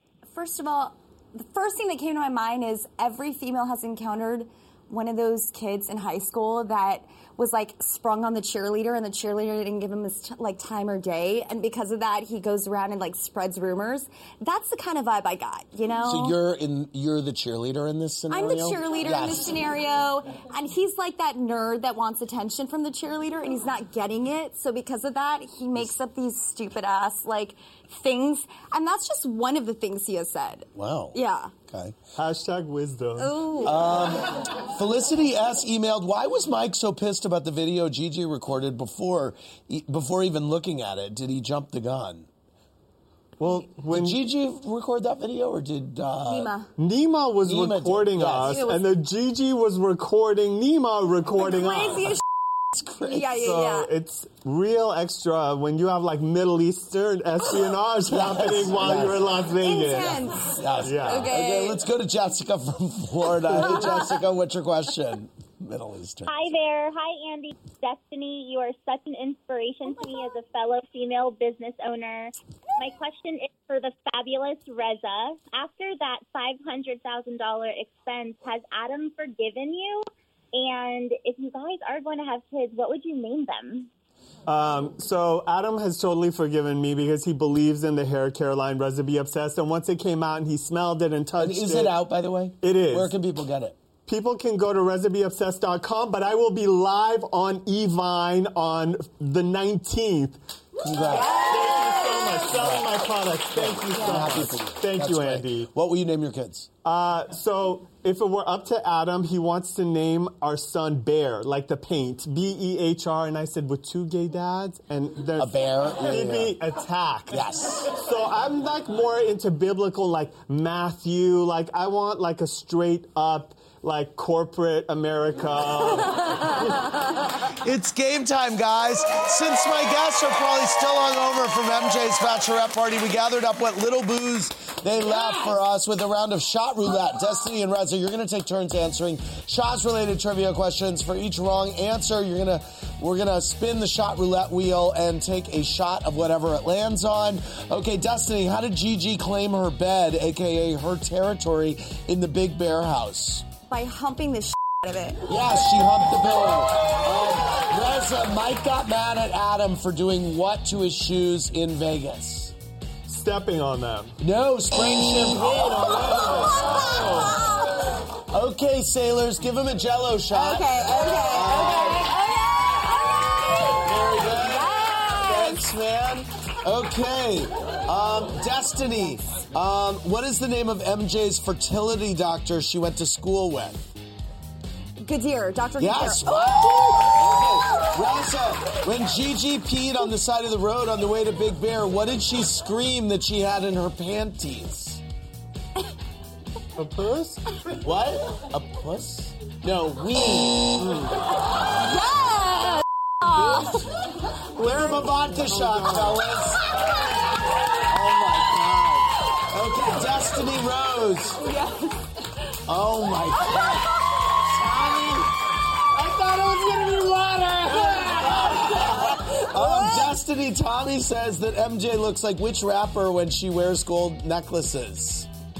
First of all, the first thing that came to my mind is every female has encountered one of those kids in high school that was like sprung on the cheerleader and the cheerleader didn't give him his t- like time or day and because of that he goes around and like spreads rumors. That's the kind of vibe I got, you know. So you're in. You're the cheerleader in this scenario. Oh. I'm the cheerleader in this Yes. scenario, and he's like that nerd that wants attention from the cheerleader, and he's not getting it. So because of that, he makes up these stupid ass like things, and that's just one of the things he has said. Wow. Yeah. Okay. Hashtag wisdom. Ooh. Felicity S emailed, "Why was Mike so pissed about the video Gigi recorded before e- before even looking at it? Did he jump the gun?" Well, when did Gigi record that video, or did uh, Nima? Nima was Nima did, recording yes. us, Nima was- and the Gigi was recording Nima recording us. Craziest crazy. Yeah, yeah, so yeah. it's real extra when you have like Middle Eastern espionage happening while yes. you're in Las Vegas. Intense. Yes. Yeah. Okay. Okay. let's go to Jessica from Florida. Hey, Jessica, what's your question? Middle Eastern. Hi there. Hi, Andy. Destiny, you are such an inspiration to me as a fellow female business owner. My question is for the fabulous Reza. After that $500,000 expense, has Adam forgiven you? And if you guys are going to have kids, what would you name them? Um, so Adam has totally forgiven me because he believes in the hair care line recipe obsessed. And once it came out and he smelled it and touched And is it out, by the way? It is. Where can people get it? People can go to recipeobsessed.com, but I will be live on Evine on the 19th. Congrats. Thank you so much. Selling my products. Thank you so happy much. for you. Thank That's you, great. Andy. What will you name your kids? Uh, so if it were up to Adam, he wants to name our son Bear, like the paint, B E H R. And I said, with two gay dads, and there's a bear, yeah, maybe attack. Yes. So I'm like more into biblical, like Matthew. Like I want like a straight up, like corporate America. It's game time, guys. Since my guests are probably still hungover from MJ's bachelorette party, we gathered up what little booze they left for us with a round of shot roulette. Destiny and Reza, you're going to take turns answering shots related trivia questions. For each wrong answer, you're going to we're going to spin the shot roulette wheel and take a shot of whatever it lands on. Okay, Destiny, how did Gigi claim her bed, aka her territory in the Big Bear house? By humping the shit out of it. Yes, she humped the pillow. Um, Reza, Mike got mad at Adam for doing what to his shoes in Vegas? Stepping on them. No, spraying champagne all over us. Oh. Okay, sailors, give him a jello shot. Okay, okay, Very good. Thanks, man. Okay, um, Destiny, um, what is the name of MJ's fertility doctor she went to school with? Gadir, Dr. Yes, Gadir. wow. Okay. Rasa, when Gigi peed on the side of the road on the way to Big Bear, what did she scream that she had in her panties? A puss? What? A puss? No, we. Yes! Wear a vodka shot, fellas. Oh my god. Okay, Destiny Rose. Oh my god. I thought it was gonna be water. um, Destiny Tommy says that MJ looks like which rapper when she wears gold necklaces?